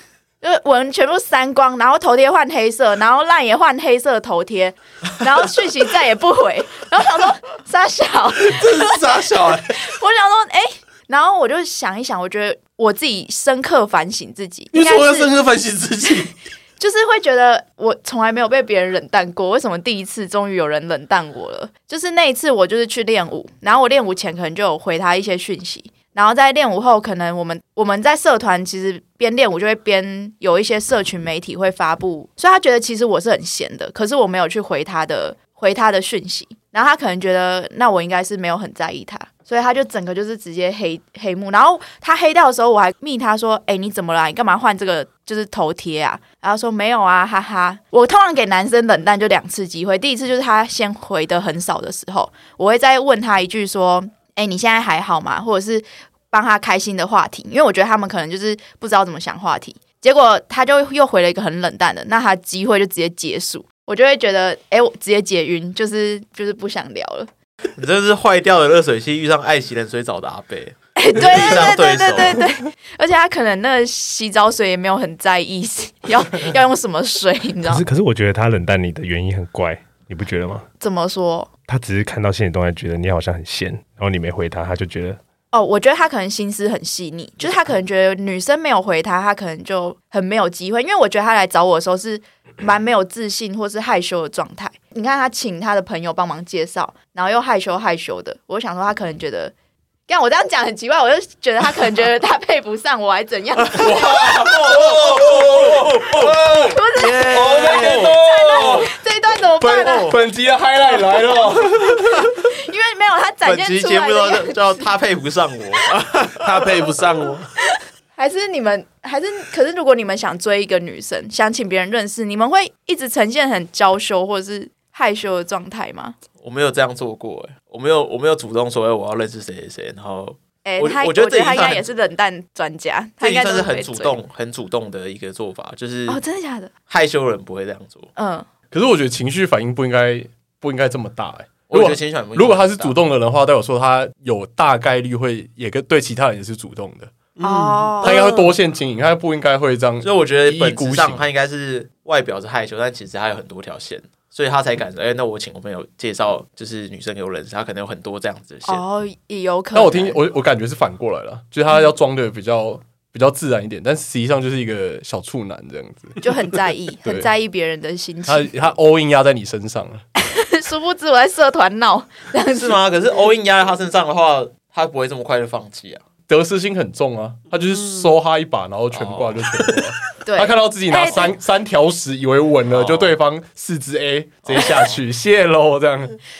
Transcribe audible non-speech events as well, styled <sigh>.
就是文全部删光，然后头贴换黑色，然后烂也换黑色头贴，然后讯息再也不回，然后想说傻小，我这 <laughs> 是傻小孩，想说哎、然后我就想一想，我觉得我自己深刻反省自己，你应为该什么要是深刻反省自己？就是会觉得我从来没有被别人冷淡过，为什么第一次终于有人冷淡我了？就是那一次，我就是去练舞，然后我练舞前可能就有回他一些讯息，然后在练舞后，可能我们我们在社团其实边练舞就会边有一些社群媒体会发布，所以他觉得其实我是很闲的，可是我没有去回他的回他的讯息，然后他可能觉得那我应该是没有很在意他，所以他就整个就是直接黑黑幕。然后他黑掉的时候，我还密他说：“哎、你怎么啦？你干嘛换这个就是头贴啊？”然后他说没有啊，哈哈。我通常给男生冷淡就两次机会，第一次就是他先回的很少的时候，我会再问他一句说：“哎、你现在还好吗？”或者是帮他开心的话题，因为我觉得他们可能就是不知道怎么想话题。结果他就又回了一个很冷淡的，那他机会就直接结束。我就会觉得，哎、我直接解晕，就是就是不想聊了。你真是坏掉的热水器遇上爱洗冷水澡的阿贝， <laughs> 对对对对对对手对对对，而且他可能那个洗澡水也没有很在意要 <laughs> 要用什么水，你知可道是可是我觉得他冷淡你的原因很怪，你不觉得吗？怎么说？他只是看到现实动态，觉得你好像很闲，然后你没回他，他就觉得哦，我觉得他可能心思很细腻，就是他可能觉得女生没有回他，他可能就很没有机会。因为我觉得他来找我的时候是蛮没有自信或是害羞的状态。你看他请他的朋友帮忙介绍，然后又害羞害羞的，我想说他可能觉得，但我这样讲很奇怪，我就觉得他可能觉得他配不上我，还怎样？哦这一段怎么办呢、本本集的 highlight 来了， <laughs> 因为没有他展本现集出节来目的样叫叫他配不上我，啊他配不 <laughs> 上我，还是你们，还是可是，如果你们想追一个女生，想请别人认识，你们会一直呈现很娇羞或者是害羞的状态吗？ <laughs> 我没有这样做过、欸，我没有我没有主动说、哎我要认识谁谁谁，然后哎、我他我觉得这他已经应该算也是冷淡专家，这他已经应该算都是被很主追动很主动的一个做法，就是哦，真的假的？害羞的人不会这样做。嗯，可是我觉得情绪反应不应该不应该这么大哎、我觉如果得先选，如果他是主动的人的话，代表说他有大概率会也跟对其他人也是主动的，嗯哦，他应该会多线经营，他不应该会这样。所以我觉得本一质意孤上行他应该是外表是害羞，但其实他有很多条线，所以他才敢说，哎、那我请我朋友介绍，就是女生给我认识，他可能有很多这样子的线。哦，也有可能。但我听我我感觉是反过来了，就是他要嗯装的比较比较自然一点，但实际上就是一个小处男这样子。就很在意，对很在意别人的心他情，他 all in 压在你身上了， <laughs> 殊不知我在社团闹这样是子。吗？可是 all in 压在他身上的话，他不会这么快就放弃啊。得失心很重啊。他就是收他一把，然后全哦挂就全挂。嗯对，他看到自己拿哎三三条石以为稳了，哦就对方四只 A 直接下去，谢喽这样。